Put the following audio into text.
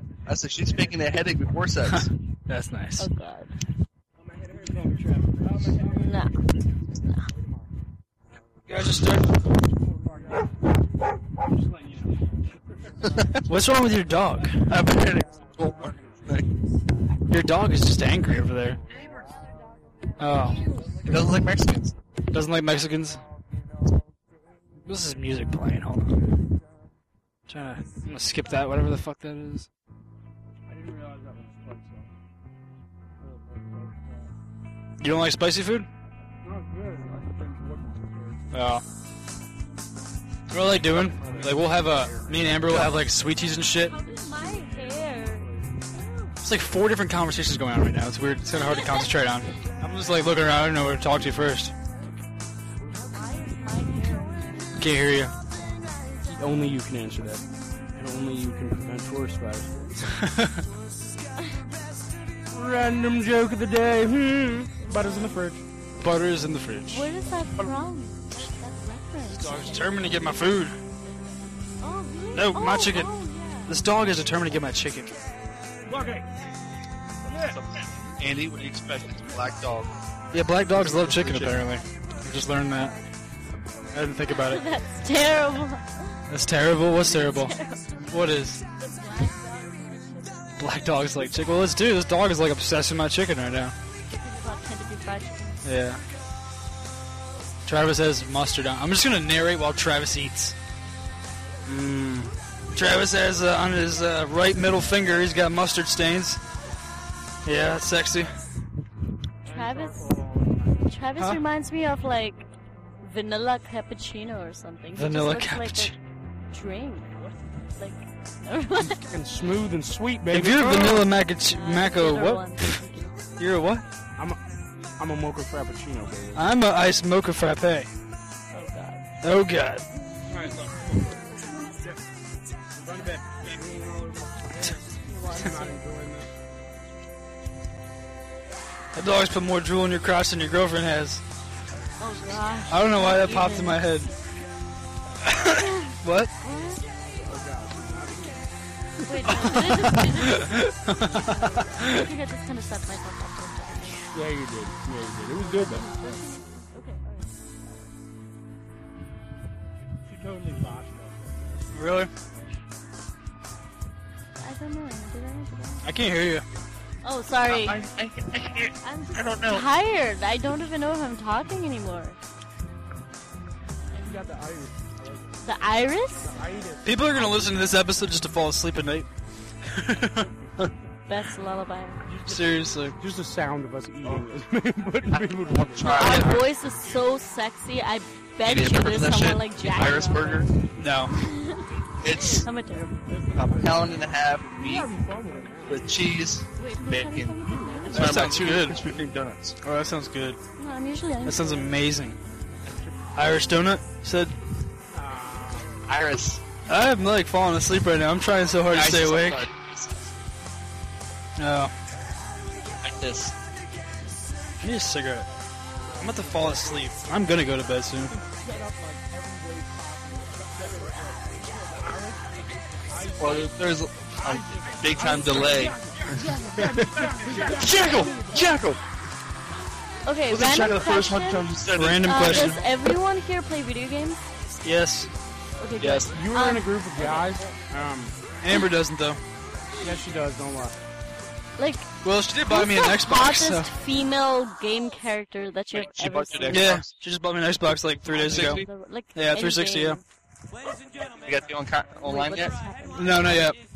I said she's making a headache before sex. That's nice. Oh god. Nah. You guys just start. What's wrong with your dog? I have a headache. Oh, my- Your dog is just angry over there. Oh, It doesn't like Mexicans. doesn't like Mexicans. This is music playing. Hold on. Trying to, I'm gonna skip that. Whatever the fuck that is. You don't like spicy food? Oh. What I like doing? Like we'll have a me and Amber will have like sweet teas and shit. How did my hair? It's like four different conversations going on right now. It's weird. It's kind of hard to concentrate on. I'm just like looking around. I don't know where to talk to first. Why is my hair? Can't hear you. Only you can answer that. And only you can prevent forest fires. Random joke of the day. Hmm. Butters in the fridge. Butter's in the fridge. Where is that from? That reference. I was determined to get my food. Oh, really? No, my Oh, chicken. Oh, yeah. This dog is determined to get my chicken. Andy, what do you expect? It's a black dog. Yeah, black dogs love chicken apparently. I just learned that. I didn't think about it. That's terrible. That's terrible. What's terrible? What is? Black dogs like chicken. Well, let's do. This dog is like obsessed with my chicken right now. It's not tend to be fried chicken. Yeah. Travis has mustard on. I'm just gonna narrate while Travis eats. Travis has uh, on his uh, right middle finger. He's got mustard stains. Yeah, that's sexy. Travis. Travis Huh? reminds me of like vanilla cappuccino or something. He just Vanilla looks cappuccino. Like a drink. Like. never mind. Fucking smooth and sweet, baby. If you're Oh. vanilla maca, Dinner maco, what? one. You're a what? I'm a, I'm a mocha frappuccino, baby. I'm a iced mocha frappe. Oh god. Oh god. That dog's put more drool in your crotch than your girlfriend has. Oh gosh. I don't know why that Even. popped in my head. what? Wait, no, did I just do this? I think I just kind of set myself up for a second. Yeah, you did. Yeah, you did. It was good though. Okay, alright. You totally lost. Really? I don't know. Did I? Did I? I can't hear you. Oh, sorry. I, I, I can't. I'm just I don't know. tired. I don't even know if I'm talking anymore. You got the iris. The iris? People are gonna listen to this episode just to fall asleep at night. Best lullaby. Seriously. Just the sound of us eating. but people would want Sorry. Our voice is so sexy. I bet Do you you remember there's that someone shit? like Jack. Iris Burger. No. It's I'm a terrible. a pound and a half of meat with cheese, Wait, who's Bacon. having fun with me? Sorry, my sounds two good. Krispy Kreme donuts. Oh, that sounds good. No, I'm usually That sounds amazing. Irish donut you said, Iris. "I'm like falling asleep right now. I'm trying so hard to stay Isis, awake." I'm No, sorry. Like this. give me a cigarette. I'm about to fall asleep. I'm gonna go to bed soon. Well, there's a big time delay. Jackal! Jackal! Okay, Was random the first one question. time you said it? Random Uh, question. does everyone here play video games? Yes. Okay, good. Yes. You were in a group of guys. Um, Amber doesn't though. yes, she does. Don't lie. Like, Well, she did buy who's me an the Xbox. hottest So. female game character that you've She ever bought you seen? the Yeah, she just bought me an Xbox like three days ago. 360? Like, Yeah, any 360, yeah. game. You got the on- Wait, online what yet? just happened? No, not yet.